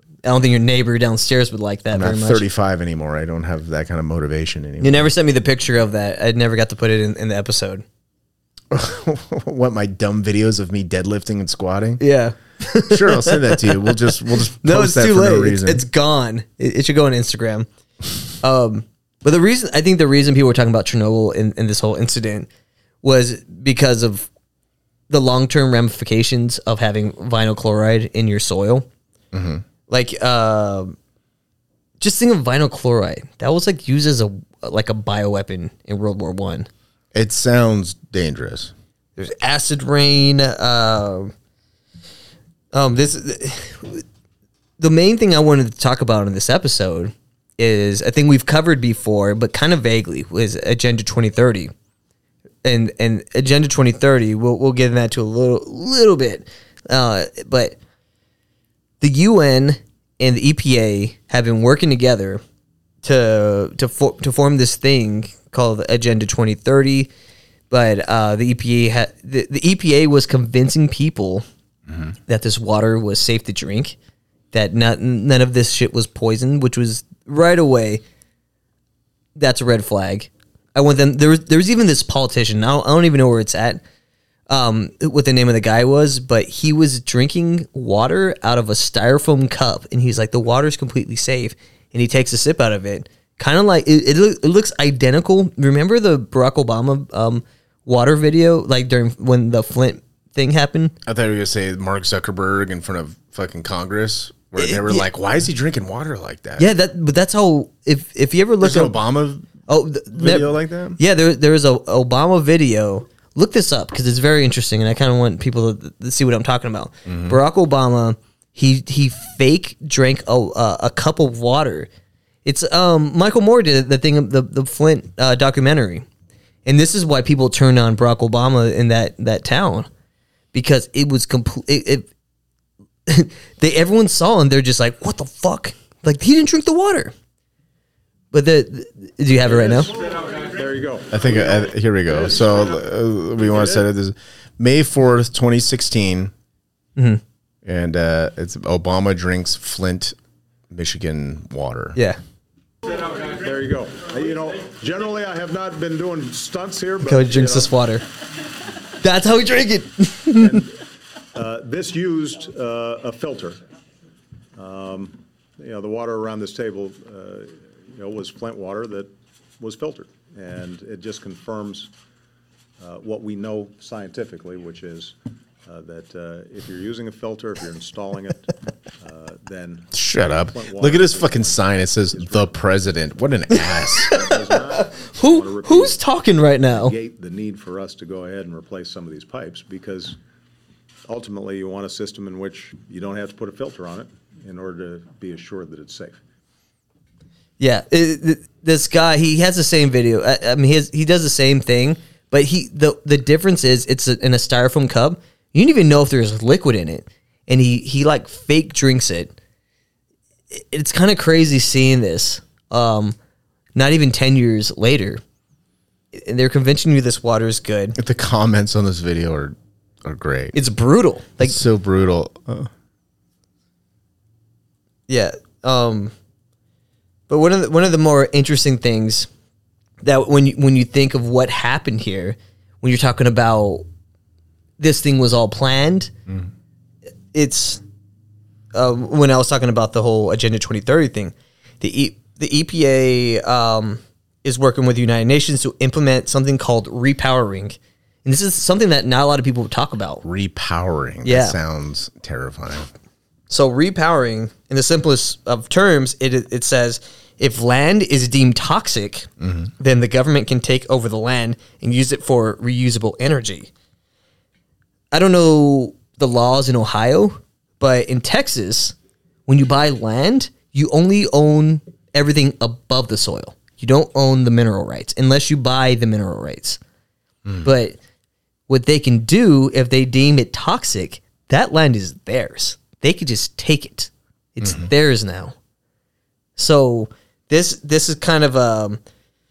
I don't think your neighbor downstairs would like that I'm very not much. 35 anymore. I don't have that kind of motivation anymore. You never sent me the picture of that. I never got to put it in, in the episode. what my dumb videos of me deadlifting and squatting? Yeah. Sure, I'll send that to you. We'll just we'll just No, post it's that too for late. no It's- reason. it's gone. It, it should go on Instagram. Um, but the reason I think the reason people were talking about Chernobyl in, in this whole incident was because of the long term ramifications of having vinyl chloride in your soil. Mm-hmm. Like, um just think of vinyl chloride. That was like used as a like a bioweapon in World War One. it sounds dangerous. There's acid rain. Um, um, this the main thing I wanted to talk about in this episode is a thing we've covered before, but kind of vaguely, was Agenda 2030. And and Agenda 2030, we'll we'll get into that to a little little bit, uh, but the UN and the EPA have been working together to to for, to form this thing called Agenda 2030. But uh, the EPA ha- the, the EPA was convincing people that this water was safe to drink, that not, none of this shit was poison, which was right away. That's a red flag. I want them. There was there was even this politician. I don't, I don't even know where it's at. Um, what the name of the guy was, but he was drinking water out of a styrofoam cup, and he's like, "The water's completely safe." And he takes a sip out of it, kind of like it. It, loo- it looks identical. Remember the Barack Obama um, water video, like during when the Flint thing happened. I thought you were gonna say Mark Zuckerberg in front of fucking Congress, where they were like, "Why is he drinking water like that?" Eh, Yeah, that but that's how if if you ever look There's at an Obama oh th- video there- like that. yeah there there is a Obama video. Look this up because it's very interesting, and I kind of want people to, to see what I'm talking about. Mm-hmm. Barack Obama, he he fake drank a uh, a cup of water. It's um Michael Moore did the thing the the Flint uh, documentary, and this is why people turned on Barack Obama in that that town because it was complete. It, it, they everyone saw and they're just like, "What the fuck?" Like he didn't drink the water. But the, the- do you have it right now? I think I, here we go. So uh, we want to set it this May fourth, twenty Mm-hmm. and uh, it's Obama drinks Flint, Michigan water. Yeah. There you go. Uh, You know, generally I have not been doing stunts here, but uh, Cody drinks you know, this water. That's how we drink it. uh, this used uh, a filter. Um, you know, the water around this table, uh, you know, was Flint water that was filtered, and it just confirms uh, what we know scientifically, which is uh, that uh, if you're using a filter, if you're installing it, uh, then Shut up! Look at his fucking sign. It says "the president." What an ass! does not Who who's talking right now? negate the need for us to go ahead and replace some of these pipes because ultimately you want a system in which you don't have to put a filter on it in order to be assured that it's safe. Yeah, it- th- this guy he has the same video. I, I mean, he has, he does the same thing, but he the the difference is it's a, in a styrofoam cup. You don't even know if there's liquid in it, and he he like fake drinks it. It- It's kind of crazy seeing this. Um, not even ten years later, and they're convincing you this water is good. the comments on this video are are great. It's brutal. Like It's so brutal. Uh, Yeah. Um, but one of the, one of the more interesting things that when you, when you think of what happened here, when you're talking about this thing was all planned, it's uh, when I was talking about the whole Agenda 2030 thing, the e- the EPA um, is working with the United Nations to implement something called repowering, and this is something that not a lot of people talk about. repowering. That Yeah. sounds terrifying. So repowering, in the simplest of terms, it it says if land is deemed toxic, then the government can take over the land and use it for reusable energy. I don't know the laws in Ohio, but in Texas, when you buy land, you only own everything above the soil. You don't own the mineral rights unless you buy the mineral rights. But what they can do if they deem it toxic, that land is theirs. They could just take it. It's theirs now. So this this is kind of um